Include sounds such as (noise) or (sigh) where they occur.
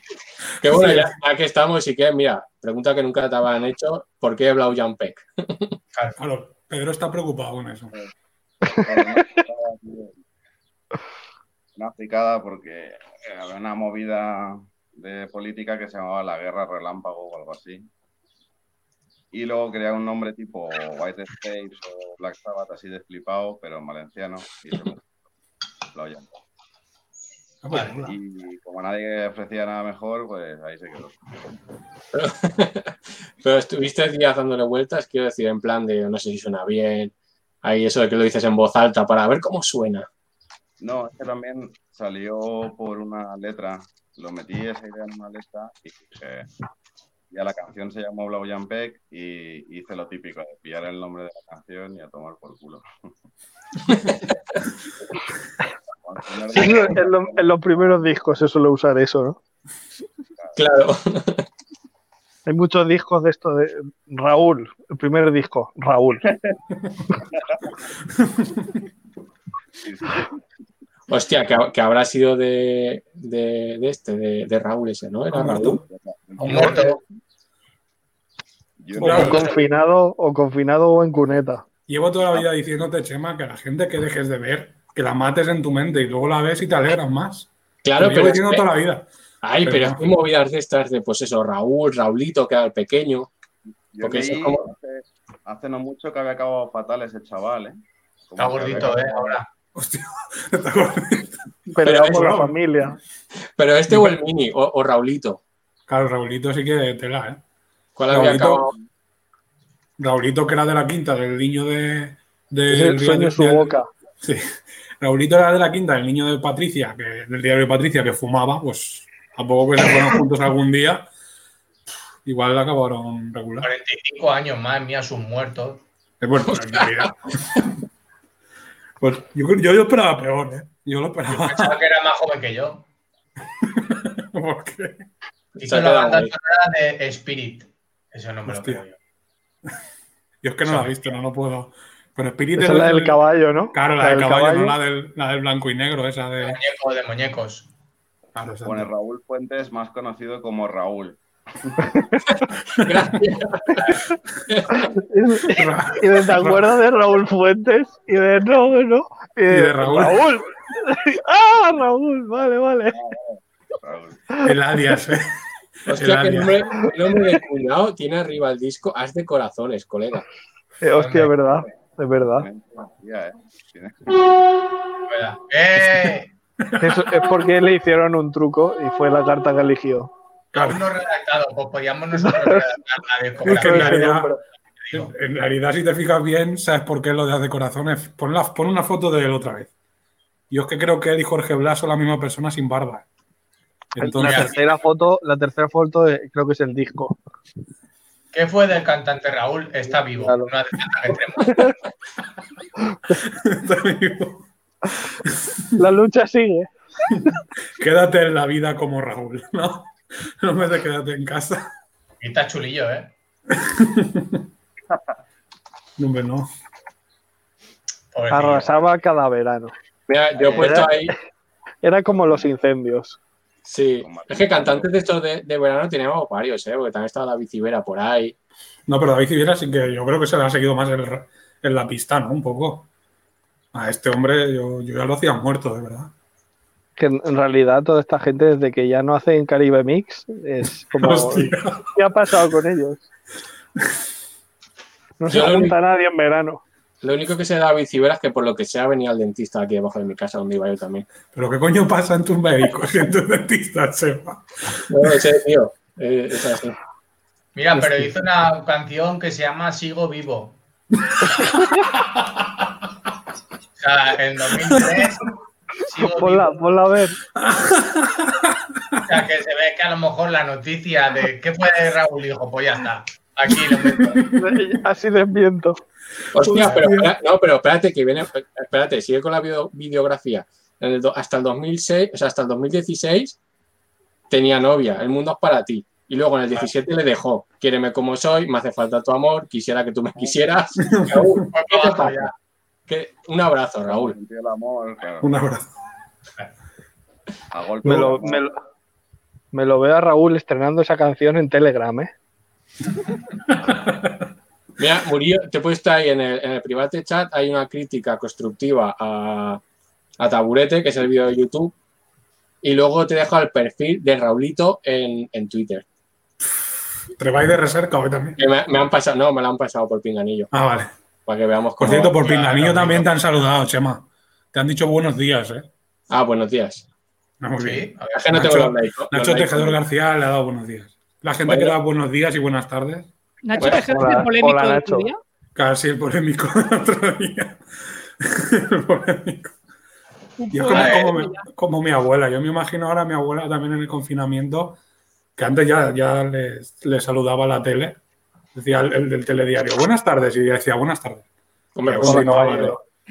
que bueno, ya, ya que estamos y que, mira, pregunta que nunca te habían hecho, ¿por qué Blau Jan Peck? Claro, Pedro está preocupado con eso. Una picada porque había una movida de política que se llamaba la guerra relámpago o algo así. Y luego crearon un nombre tipo White States o Black Sabbath, así de flipado, pero en valenciano. Y, se lo- lo oyen. Ah, pues, mola. y como nadie ofrecía nada mejor, pues ahí se quedó. (laughs) Pero estuviste días dándole vueltas, quiero decir, en plan de no sé si suena bien. Ahí eso de que lo dices en voz alta para ver cómo suena. No, es que también salió por una letra. Lo metí esa idea en una letra y dije, ya la canción se llamó Blau Jan Peck y hice lo típico de pillar el nombre de la canción y a tomar por culo. Sí, eso en, lo- en los primeros discos se suele usar eso, ¿no? Claro. Hay muchos discos de esto de Raúl, el primer disco, Raúl. (laughs) Hostia, que, que habrá sido de, de, de este, de, de Raúl ese, ¿no? Era Raúl. Muerto. Muerto. Yo Claro. no- Confinado o confinado o en cuneta. Llevo toda la vida diciéndote, Chema, que la gente que dejes de ver, que la mates en tu mente y luego la ves y te alegras más. Claro, Lo llevo pero. es diciendo que- toda la vida. ay, pero es que movidas de estas de, pues eso, Raúl, Raulito, que era el pequeño. yo Porque eso leí es como- hace, hace no mucho que había acabado fatal ese chaval, ¿eh? Como Está que había gordito, ¿eh? acabado- Ahora. Hostia, ¿te acuerdas? Pero es por la Raúl. familia. Pero este o el mini, o, o Raulito. (laughs) Claro, Raulito sí que tela, ¿eh? ¿Cuál había Raulito. acabado? Raulito, que era de la quinta, del niño de. de Es el sueño en su del- boca. Sí. Raulito era de la quinta, el niño de Patricia, que, del diario de Patricia, que fumaba, pues a poco que se fueron juntos algún día, igual acabaron regular. 45 años más, mía, sus (laughs) muertos. Eh, Bueno, en realidad. Pues yo, yo lo esperaba peor, ¿eh? Yo lo esperaba. (laughs) Pensaba que era más joven que yo. Porque... Hizo la banda sonora de Spirit. Eso no me lo Hostia. creo yo. Yo es que no la he visto, no, no puedo. Pero Spirit Esa es es la el- del caballo, ¿no? Claro, la, del caballo, no (laughs) la del, la del blanco y negro, esa de. Muñeco de muñecos. Claro, esa Bueno, Raúl Fuentes, más conocido como Raúl. Gracias. Y de te acuerdas de Raúl Fuentes y de no, no. Y de, Y de Raúl. Raúl. (laughs) ah, Raúl, vale, vale. Raúl. El alias, ¿eh? Hostia, qué alias. nombre, qué nombre de cuñado tiene arriba el disco. Haz de corazones, colega. Eh, hostia, es verdad, es verdad. Ya, ¿eh? ¿verdad? ¡Eh! Eso es porque le hicieron un truco y fue la carta que eligió. Claro. Uno redactado, pues podíamos nosotros redactar la Es que en discografía. realidad, en realidad, si te fijas bien, sabes por qué lo de Haz de corazones. Pon, la- pon una foto de él otra vez. Yo es que creo que él y Jorge Blas son la misma persona sin barba. la Entonces, tercera foto, la tercera foto eh, creo que es el disco. ¿Qué fue del cantante Raúl? Está vivo. Claro. No hace falta que entremos. (laughs) La lucha sigue. quédate en la vida como Raúl, ¿no? (laughs) No me de quédate en casa. Y está chulillo, ¿eh? No, hombre, no. Pobre tío. Arrasaba cada verano. Mira, yo he puesto ahí, Era como los incendios. Sí, es que cantantes de estos de, de verano teníamos varios, ¿eh? porque también estaba la bicibera por ahí. No, pero David Civera sí que yo creo que se le ha seguido más el ra- en la pista, ¿no? Un poco. A este hombre yo, yo ya lo hacía muerto, de verdad. Que en en realidad toda esta gente, desde que ya no hacen Caribe Mix, es como. Hostia. ¿Qué ha pasado con ellos? No se Yo lo junta nadie en verano. Lo único que sé de la bicibera es que por lo que sea venía al dentista aquí debajo de mi casa donde iba yo también. Pero ¿qué coño pasa en tus médicos y en tus dentistas, Seba? No lo sé, tío. Eh, es así. Mira, pero Hostia. hizo una canción que se llama (laughs) Sigo Vivo. o sea, en 2003, Sigo Ponla, Vivo. ponla a ver. O sea, que se ve que a lo mejor la noticia de qué puede Raúl dijo, pues ya está. Aquí lo meto. Así desmiento. Hostia, pero, espera- no, pero espérate, que viene. Espérate, sigue con la video- videografía. En el do- hasta el 2006, o sea, hasta el 2016 tenía novia. El mundo es para ti. Y luego en el 17 le dejó. Quiéreme como soy, me hace falta tu amor, quisiera que tú me quisieras. Raúl, ¿qué te pasa? Que- un abrazo, Raúl. Sintió el amor, claro. (laughs) Un abrazo. A golpe Me de lo, amor. me lo- me lo veo a Raúl estrenando esa canción en Telegram, ¿eh? Mira, Murillo, te he puesto ahí en el, en el private chat, hay una crítica constructiva a, a Taburete, que es el vídeo de YouTube, y luego te dejo el perfil de Raulito en, en Twitter. Trebay de recerca hoy también. Que me, me han pasado, no, me lo han pasado por pinganillo, Ah, vale. para que veamos Por cómo cierto, va. por Pinganillo también te han saludado, Chema. Te han dicho buenos días, ¿eh? Ah, buenos días. Ah, muy bien. Sí, a ver. Es que no tengo Nacho- los likes, ¿no? Nacho Los likes. Tejedor García le ha dado buenos días. La gente Bueno. que da buenos días y buenas tardes. Nacho Bueno, Tejero hola- es el polémico hola, de tu Nacho. día. Casi el polémico del (laughs) otro día. (laughs) El polémico. Un Yo es polémico como, como de tu mi, día. como mi abuela. Yo me imagino ahora a mi abuela también en el confinamiento, que antes ya, ya le, le saludaba a la tele. Decía el, el del telediario, buenas tardes. Y ella decía, buenas tardes. Hombre, Y pues, continuaba, vale. ¿no?